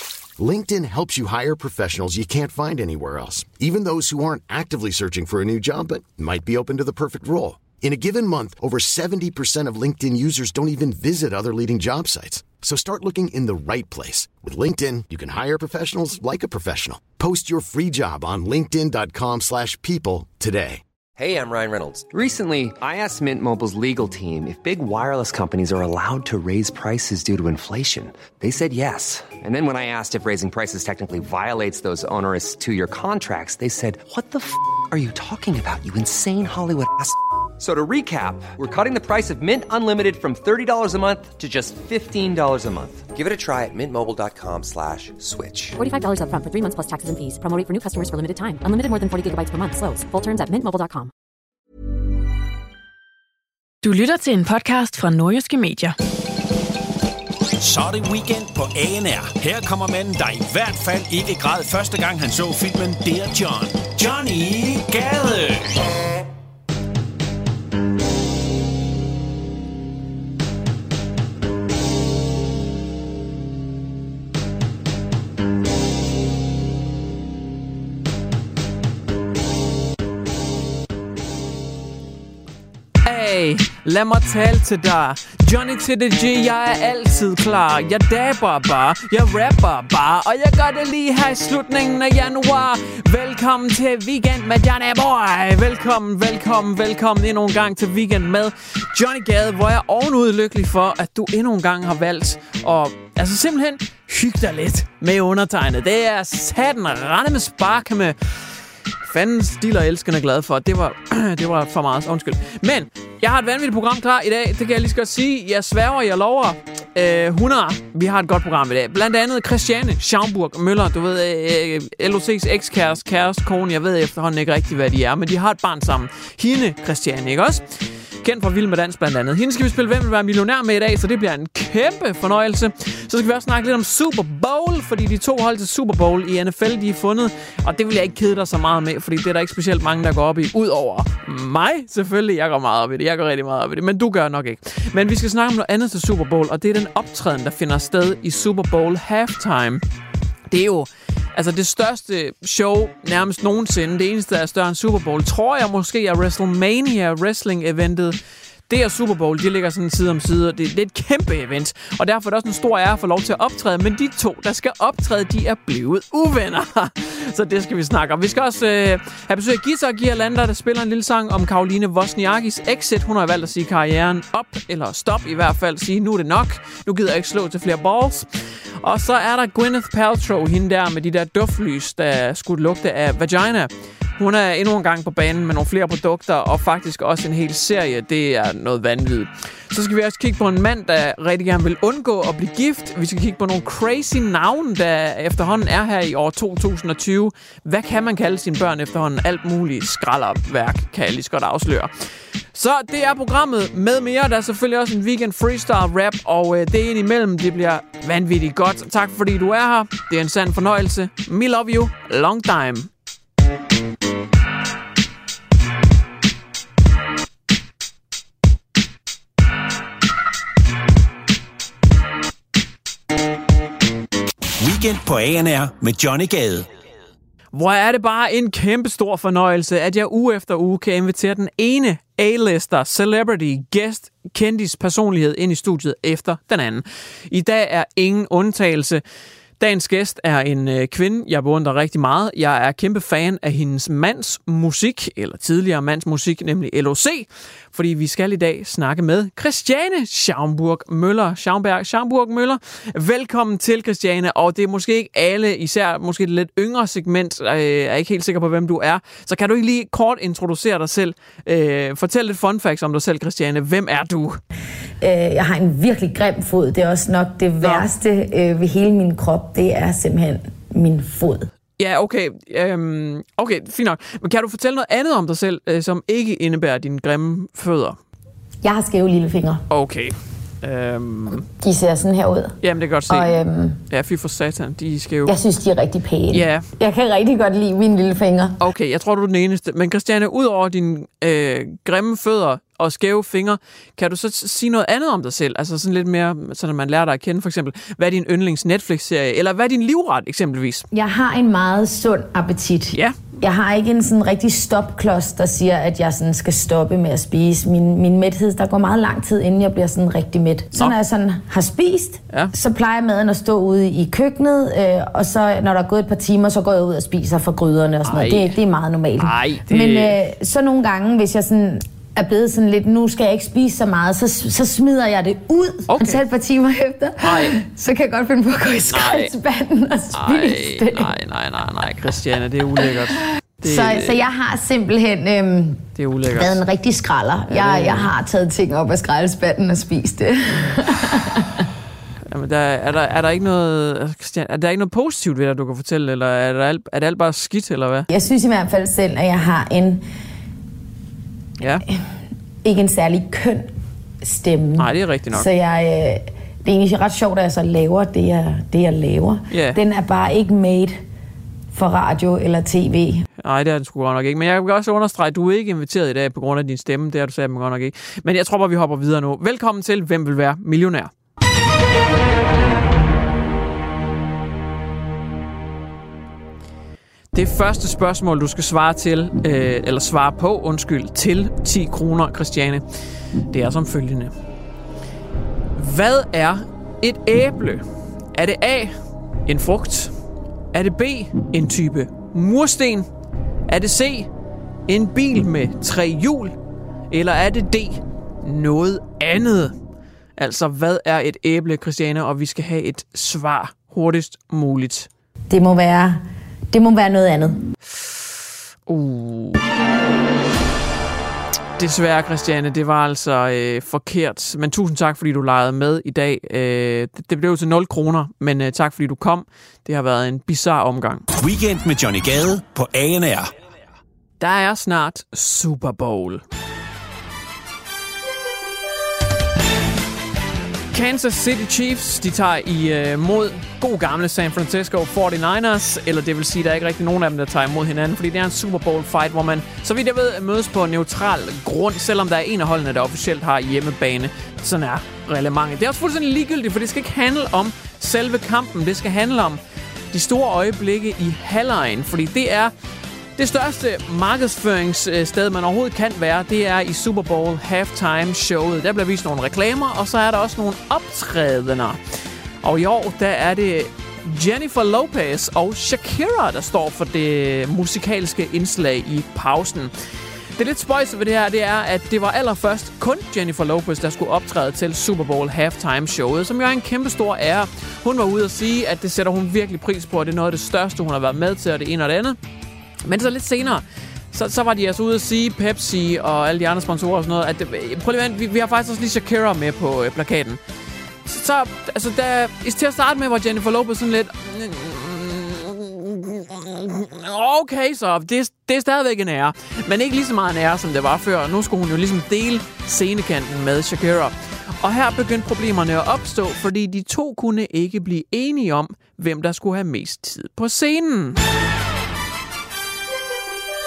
LinkedIn helps you hire professionals you can't find anywhere else, even those who aren't actively searching for a new job but might be open to the perfect role. In a given month, over 70% of LinkedIn users don't even visit other leading job sites. So start looking in the right place. With LinkedIn, you can hire professionals like a professional. Post your free job on linkedin.com slash people today. Hey, I'm Ryan Reynolds. Recently, I asked Mint Mobile's legal team if big wireless companies are allowed to raise prices due to inflation. They said yes. And then when I asked if raising prices technically violates those onerous two-year contracts, they said, what the f*** are you talking about, you insane Hollywood ass?" So to recap, we're cutting the price of Mint Unlimited from $30 a month to just $15 a month. Give it a try at mintmobile.com slash switch. $45 upfront for three months plus taxes and fees. Promo rate for new customers for limited time. Unlimited more than 40 gigabytes per month. Slows. Full terms at mintmobile.com. Du lytter til en podcast fra Nordjyske Medier. Så er det weekend på ANR. Her kommer manden, der i hvert fald ikke græd første gang, han så filmen Dear John. Johnny Gade. Hey, lad mig tale til dig. Johnny til det G, jeg er altid klar. Jeg dabber bare, jeg rapper bare Og jeg gør det lige her i slutningen af januar. Velkommen til Weekend med Johnny Boy Velkommen, velkommen, velkommen endnu en gang til Weekend med Johnny Gade Hvor jeg er ovenud lykkelig for, at du endnu en gang har valgt at altså simpelthen hygge dig lidt med undertegnet. Det er satan rende med spark med fanden stiller elskerne glad for. Det var, det var for meget. Undskyld. Men jeg har et vanvittigt program klar i dag. Det kan jeg lige så godt sige. Jeg sværger, jeg lover. Øh, 100. Vi har et godt program i dag. Blandt andet Christiane Schaumburg Møller. Du ved, øh, øh LOC's ekskæreste, kæreste, kone. Jeg ved efterhånden ikke rigtig, hvad de er. Men de har et barn sammen. Hende, Christiane, ikke også? Kendt fra Vild med Dans blandt andet. Hende skal vi spille Hvem vil være millionær med i dag, så det bliver en kæmpe fornøjelse. Så skal vi også snakke lidt om Super Bowl, fordi de to hold til Super Bowl i NFL, de er fundet. Og det vil jeg ikke kede dig så meget med, fordi det er der ikke specielt mange, der går op i. Udover mig, selvfølgelig. Jeg går meget op i det. Jeg går rigtig meget op i det, men du gør nok ikke. Men vi skal snakke om noget andet til Super Bowl, og det er den optræden, der finder sted i Super Bowl Halftime. Det er jo altså det største show nærmest nogensinde. Det eneste, der er større end Super Bowl, tror jeg måske er WrestleMania wrestling-eventet. Det og Super Bowl, de ligger sådan side om side, og det, det er et kæmpe event. Og derfor er det også en stor ære at få lov til at optræde. Men de to, der skal optræde, de er blevet uvenner. Så det skal vi snakke om. Vi skal også øh, have besøg af Gita Gialander, der spiller en lille sang om Karoline Wozniakis exit. Hun har valgt at sige karrieren op, eller stop i hvert fald. Sige, nu er det nok. Nu gider jeg ikke slå til flere balls. Og så er der Gwyneth Paltrow, hende der med de der duftlys, der skulle lugte af vagina. Hun er endnu en gang på banen med nogle flere produkter, og faktisk også en hel serie. Det er noget vanvittigt. Så skal vi også kigge på en mand, der rigtig gerne vil undgå at blive gift. Vi skal kigge på nogle crazy navne, der efterhånden er her i år 2020. Hvad kan man kalde sine børn efterhånden? Alt muligt skralderværk, kan jeg lige så godt afsløre. Så det er programmet med mere. Der er selvfølgelig også en weekend freestyle rap, og øh, det er imellem. Det bliver vanvittigt godt. Tak fordi du er her. Det er en sand fornøjelse. Me love you. Long time. Weekend på ANR med Johnny Gade. Hvor er det bare en kæmpe stor fornøjelse, at jeg uge efter uge kan invitere den ene A-lister, celebrity, guest, kendis personlighed ind i studiet efter den anden. I dag er ingen undtagelse. Dagens gæst er en øh, kvinde, jeg beundrer rigtig meget. Jeg er kæmpe fan af hendes mands musik, eller tidligere mands musik, nemlig LOC. Fordi vi skal i dag snakke med Christiane Schaumburg Møller. Schaumberg Schaumburg Møller. Velkommen til, Christiane. Og det er måske ikke alle, især måske det lidt yngre segment, øh, er ikke helt sikker på, hvem du er. Så kan du ikke lige kort introducere dig selv? Øh, fortæl lidt fun facts om dig selv, Christiane. Hvem er du? Øh, jeg har en virkelig grim fod. Det er også nok det værste øh, ved hele min krop. Det er simpelthen min fod. Ja, okay. Øhm, okay, fint nok. Men kan du fortælle noget andet om dig selv, øh, som ikke indebærer dine grimme fødder? Jeg har skæve lillefinger. Okay. Øhm, De ser sådan her ud. jamen, det kan godt se. Og øhm, Ja, fy for satan. De skal jo... jeg synes, de er rigtig pæne. Ja. Jeg kan rigtig godt lide mine lille fingre. Okay, jeg tror, du er den eneste. Men Christiane, ud over dine øh, grimme fødder og skæve fingre, kan du så sige noget andet om dig selv? Altså sådan lidt mere, så når man lærer dig at kende, for eksempel, hvad er din yndlings Netflix-serie? Eller hvad er din livret, eksempelvis? Jeg har en meget sund appetit. Ja. Jeg har ikke en sådan rigtig stopklods, der siger, at jeg sådan skal stoppe med at spise. Min, min mæthed, der går meget lang tid, inden jeg bliver sådan rigtig mæt. Så Nå. når jeg sådan har spist, Ja. så plejer maden at stå ude i køkkenet, øh, og så når der er gået et par timer, så går jeg ud og spiser fra gryderne og sådan noget. Ej. Det, det er meget normalt. Ej, det- Men øh, så nogle gange, hvis jeg sådan er blevet sådan lidt, nu skal jeg ikke spise så meget, så, så smider jeg det ud, Okay. og så et par timer efter. Ej. Så kan jeg godt finde på at gå i skraldespanden og Nej, spise det. nej, nej, nej, nej, Christiane, det er ulækkert. Det, Så, så jeg har simpelthen øhm, det er ulækkert. været en rigtig skralder. Jeg, jeg har taget ting op af skraldespanden og spist det. Jamen, der, er, der, er der ikke noget, Christian, er der ikke noget positivt ved dig, du kan fortælle, eller er, der alt, er det alt bare skidt, eller hvad? Jeg synes i hvert fald selv, at jeg har en Ja, ikke en særlig køn stemme. nej, det er rigtigt nok. Så jeg, øh, det er egentlig ret sjovt, at jeg så laver det, jeg, det, jeg laver. Ja. Den er bare ikke made for radio eller tv. Nej, det er den sgu godt nok ikke. Men jeg vil også understrege, at du er ikke inviteret i dag på grund af din stemme. Det har du sagt godt nok ikke. Men jeg tror bare, vi hopper videre nu. Velkommen til Hvem vil være millionær? Det første spørgsmål, du skal svare til, øh, eller svare på, undskyld, til 10 kroner, Christiane, det er som følgende. Hvad er et æble? Er det A, en frugt? Er det B, en type mursten? Er det C, en bil med tre hjul? Eller er det D, noget andet? Altså, hvad er et æble, Christiane? Og vi skal have et svar hurtigst muligt. Det må være, det må være noget andet. Uh. Desværre, Christiane, det var altså øh, forkert. Men tusind tak, fordi du legede med i dag. Øh, det, det blev til 0 kroner, men øh, tak, fordi du kom. Det har været en bizarre omgang. Weekend med Johnny Gade på ANR. Der er snart Super Bowl. Kansas City Chiefs, de tager i øh, mod god gamle San Francisco 49ers, eller det vil sige, der er ikke rigtig nogen af dem, der tager imod hinanden, fordi det er en Super Bowl fight, hvor man, så vidt jeg ved, mødes på neutral grund, selvom der er en af holdene, der officielt har hjemmebane. Sådan er reglementet. Det er også fuldstændig ligegyldigt, for det skal ikke handle om selve kampen, det skal handle om de store øjeblikke i halvlejen, fordi det er det største markedsføringssted, man overhovedet kan være, det er i Super Bowl halftime showet. Der bliver vist nogle reklamer, og så er der også nogle optrædener. Og i år, der er det Jennifer Lopez og Shakira, der står for det musikalske indslag i pausen. Det lidt spøjse ved det her, det er, at det var allerførst kun Jennifer Lopez, der skulle optræde til Super Bowl halftime showet, som jo er en kæmpe stor ære. Hun var ude at sige, at det sætter hun virkelig pris på, og det er noget af det største, hun har været med til, og det ene og det andet. Men så lidt senere, så, så var de altså ude at sige, Pepsi og alle de andre sponsorer og sådan noget, at prøv lige at vi, vi har faktisk også lige Shakira med på øh, plakaten. Så, altså, der, til at starte med, var Jennifer Lopez sådan lidt... Okay, så det, det er stadigvæk en ære. Men ikke lige så meget en ære, som det var før. Nu skulle hun jo ligesom dele scenekanten med Shakira. Og her begyndte problemerne at opstå, fordi de to kunne ikke blive enige om, hvem der skulle have mest tid på scenen.